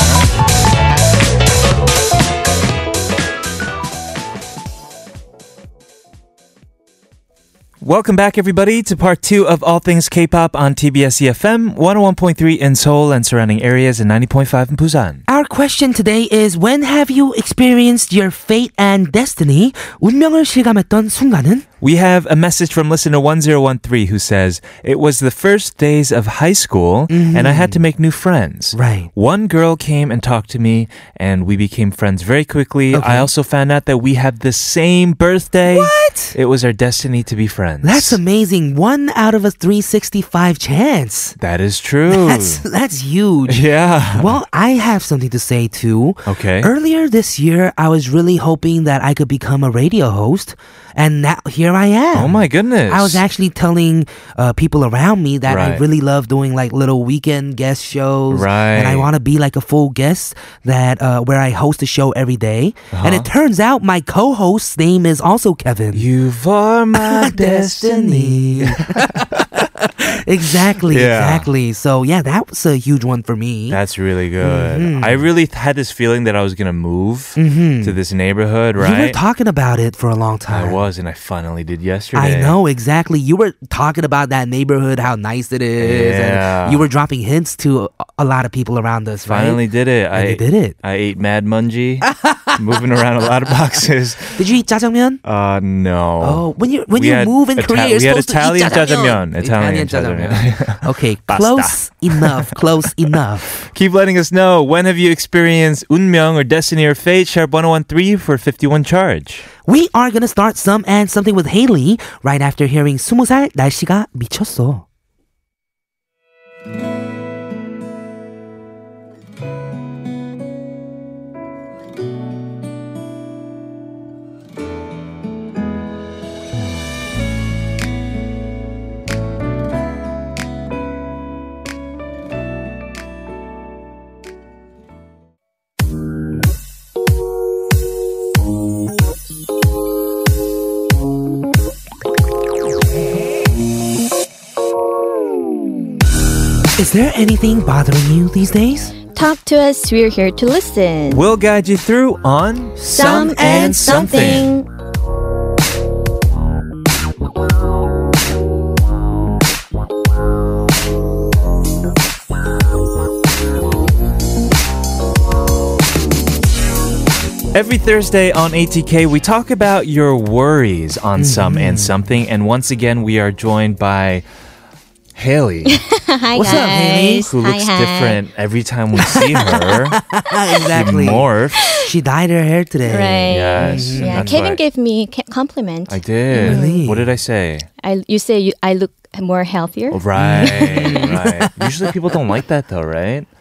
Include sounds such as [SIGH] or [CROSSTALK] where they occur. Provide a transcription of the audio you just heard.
Welcome back, everybody, to part two of All Things K-Pop on TBS EFM 101.3 in Seoul and surrounding areas and 90.5 in Busan. Our question today is when have you experienced your fate and destiny? 운명을 실감했던 순간은? We have a message from listener 1013 who says, It was the first days of high school and I had to make new friends. Mm-hmm. Right. One girl came and talked to me and we became friends very quickly. I also found out that we have the same birthday. What? It was our destiny to be friends. That's amazing. One out of a 365 chance. That is true. That's [LAUGHS] that's huge. yeah. Well, I have something to say too. Okay. Earlier this year, I was really hoping that I could become a radio host, and now here I am. Oh my goodness. I was actually telling uh, people around me that I Right. really love doing like little weekend guest shows, and I Right. want to be like a full guest that uh, where I host a show every day. And it turns out my co-host's name is also Kevin. Uh-huh. You are my [LAUGHS] destiny. [LAUGHS] exactly, Yeah. exactly. So yeah, that was a huge one for me. That's really good. Mm-hmm. I really had this feeling that I was going to move to this neighborhood, right? You were talking about it for a long I time. was, and I finally did I yesterday. know exactly. You were talking about that neighborhood, how nice it is, Yeah. and you were dropping hints to a, a lot of people around us. Right? Finally did it. And I you did it. I ate mad mungie, [LAUGHS] moving around a lot of boxes. Did you eat jajangmyeon? Uh, no. Oh, when you when We you had move in Ita- Korea, you're we had supposed to Italian eat jajangmyeon. jajangmyeon. Italian jajangmyeon. [LAUGHS] okay, close enough. Close enough. [LAUGHS] Keep letting us know when have you experienced unmyeong or destiny or fate? Sharp 1013 for 51 charge. We are gonna start some and something with Haley right after hearing 스무 살 날씨가 미쳤어. Is there anything bothering you these days? [LAUGHS] Talk to us. We're here to listen. We'll guide you through on Some and something. Every Thursday on ATK, we talk about your worries on Mm-hmm. some and something. And once again, we are joined by Haley, [LAUGHS] Hi What's up, Haley? guys. who looks hi, hi. different every time we see her. [LAUGHS] exactly. Morph. She dyed her hair today. Right. Yes, Yeah. that's Kevin right. gave me ca- compliment. I did. Really? What did I say? Oh, I you say you, I look more healthier Right, Mm. right. Usually people don't like that though, right?